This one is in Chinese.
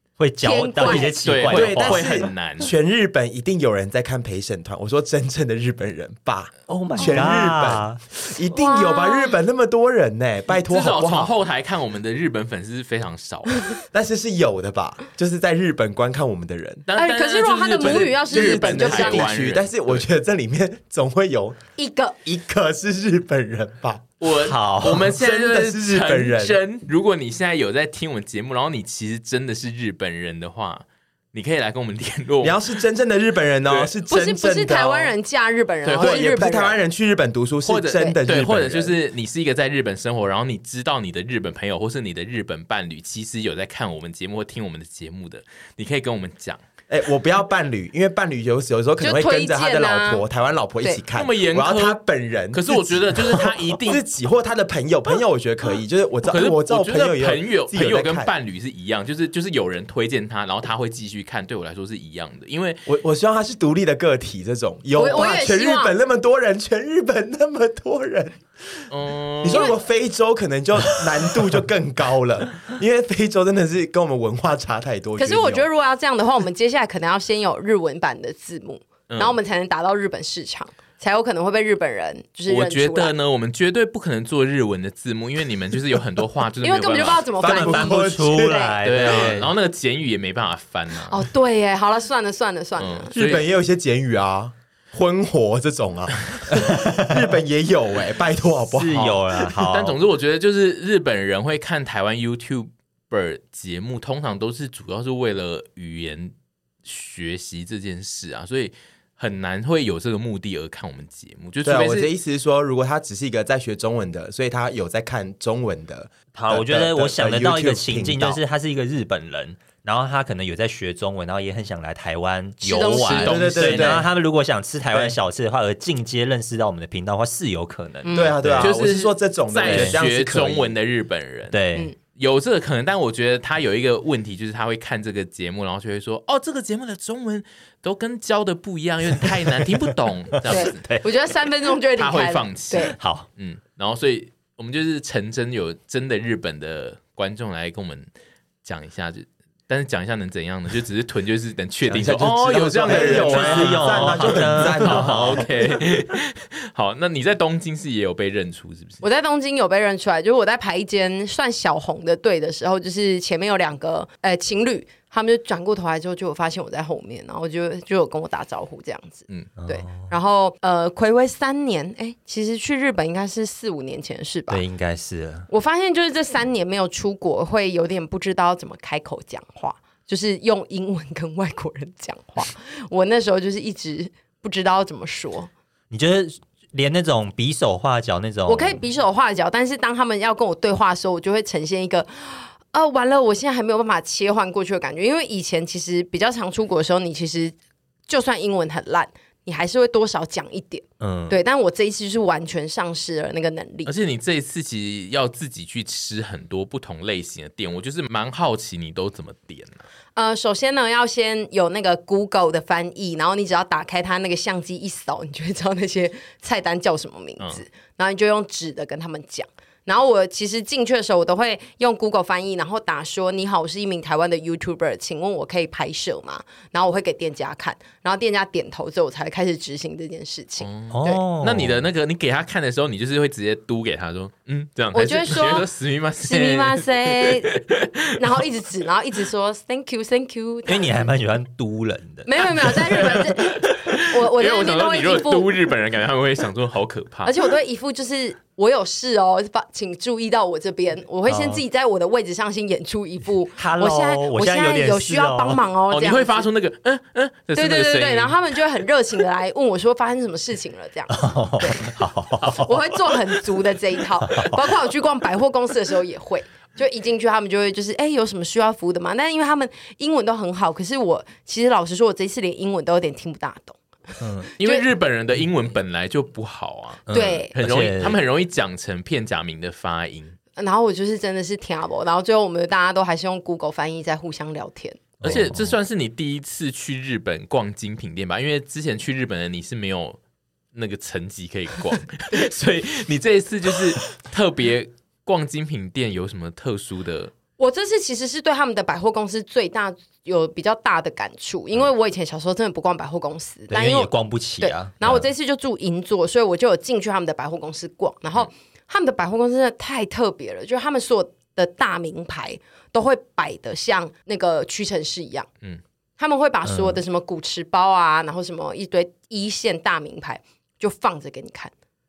会教到一些奇怪的话，会很难。全日本一定有人在看陪审团。我说真正的日本人吧，Oh my God，全日本一定有吧？日本那么多人呢，拜托，至少从后台看我们的日本粉丝是非常少，但是是有的吧？就是在日本观看我们的人。哎，可是如果他的母语要是日本的地区，但是我觉得这里面总会有一个一个是日本人吧。我好，我们现在就是日本人。真，如果你现在有在听我们节目，然后你其实真的是日本人的话，你可以来跟我们联络。你要是真正的日本人哦，是真正的，不是台湾人嫁日本人，对，或者也不是台湾人去日本读书，是真的日本人。对，或者就是你是一个在日本生活，然后你知道你的日本朋友或是你的日本伴侣，其实有在看我们节目或听我们的节目的，你可以跟我们讲。哎，我不要伴侣，因为伴侣有时有时候可能会跟着他的老婆，台湾老婆一起看。那么严格，我要他本人。可是我觉得，就是他一定 自己或他的朋友，朋友我觉得可以。就是我知道，可是我知道朋友朋友朋友跟伴侣是一样，就是就是有人推荐他，然后他会继续看。对我来说是一样的，因为我我希望他是独立的个体。这种有哇，全日本那么多人，全日本那么多人。嗯，你说如果非洲可能就难度就更高了，因为非洲真的是跟我们文化差太多。可是我觉得如果要这样的话，我们接下来可能要先有日文版的字幕，然后我们才能达到日本市场，才有可能会被日本人就是。我觉得呢，我们绝对不可能做日文的字幕，因为你们就是有很多话就是因为根本就不知道怎么翻，翻不出来，对啊，然后那个简语也没办法翻啊。哦，对耶，好了，算了算了算了，日本也有一些简语啊。婚活这种啊，日本也有哎、欸，拜托好不好？是有啦，好。但总之，我觉得就是日本人会看台湾 YouTuber 节目，通常都是主要是为了语言学习这件事啊，所以很难会有这个目的而看我们节目。就对啊，我的意思是说，如果他只是一个在学中文的，所以他有在看中文的。好，我觉得我想得到一个情境，就是他是一个日本人。然后他可能有在学中文，然后也很想来台湾游玩，对对对。然后他们如果想吃台湾小吃的话，而进阶认识到我们的频道的话，是有可能。对啊，对啊，就是说这种在学中文的日本人，对，有这个可能。但我觉得他有一个问题，就是他会看这个节目，然后就会说：“哦，这个节目的中文都跟教的不一样，有点太难，听不懂。”这样子。对，我觉得三分钟就会他会放弃。好，嗯，然后所以我们就是诚真有真的日本的观众来跟我们讲一下就。但是讲一下能怎样呢？就只是囤，就是等确定说哦，有这样的人有啊，有啊，就很赞好，好，OK，好，那你在东京是也有被认出是不是？我在东京有被认出来，就是我在排一间算小红的队的时候，就是前面有两个呃情侣。他们就转过头来之后，就有发现我在后面，然后就就有跟我打招呼这样子。嗯，对。然后呃，暌违三年，哎，其实去日本应该是四五年前的事吧？对，应该是。我发现就是这三年没有出国，会有点不知道怎么开口讲话，就是用英文跟外国人讲话。我那时候就是一直不知道怎么说。你觉得连那种比手画脚那种，我可以比手画脚，但是当他们要跟我对话的时候，我就会呈现一个。哦，完了！我现在还没有办法切换过去的感觉，因为以前其实比较常出国的时候，你其实就算英文很烂，你还是会多少讲一点，嗯，对。但我这一次就是完全丧失了那个能力。而且你这一次其实要自己去吃很多不同类型的店，我就是蛮好奇你都怎么点呢？呃，首先呢，要先有那个 Google 的翻译，然后你只要打开它那个相机一扫，你就会知道那些菜单叫什么名字，嗯，然后你就用纸的跟他们讲。然后我其实进去的时候，我都会用 Google 翻译，然后打说：“你好，我是一名台湾的 YouTuber，请问我可以拍摄吗？”然后我会给店家看，然后店家点头之后，我才开始执行这件事情。哦，那你的那个你给他看的时候，你就是会直接嘟给他说：“嗯，这样。”我就会说：“死咪吗？死咪吗？塞！”然后一直指，然后一直说：“Thank you，Thank you。”因为你还蛮喜欢嘟人的。没有没有没有，在日本。我我因为我想说，你如果嘟日本人，感觉他们会想说好可怕。而且我都会一副就是我有事哦，请注意到我这边。我会先自己在我的位置上先演出一部。Hello, 我现在我现在有需要帮忙哦。哦，你会发出那个嗯嗯，对对对对，然后他们就会很热情的来问我说发生什么事情了这样。对，我会做很足的这一套，包括我去逛百货公司的时候也会，就一进去他们就会就是哎有什么需要服务的吗？但是因为他们英文都很好，可是我其实老实说，我这一次连英文都有点听不大懂。嗯，因为日本人的英文本来就不好啊，对，很容易，他们很容易讲成片假名的发音。然后我就是真的是听不懂，然后最后我们大家都还是用 Google 翻译在互相聊天。而且这算是你第一次去日本逛精品店吧？因为之前去日本的你是没有那个层级可以逛，所以你这一次就是特别逛精品店，有什么特殊的？我这次其实是对他们的百货公司最大有比较大的感触，因为我以前小时候真的不逛百货公司，但因为也逛不起啊。然后我这次就住银座，所以我就有进去他们的百货公司逛。然后他们的百货公司真的太特别了，就是他们所有的大名牌都会摆的像那个屈臣氏一样。嗯，他们会把所有的什么古驰包啊，然后什么一堆一线大名牌就放着给你看。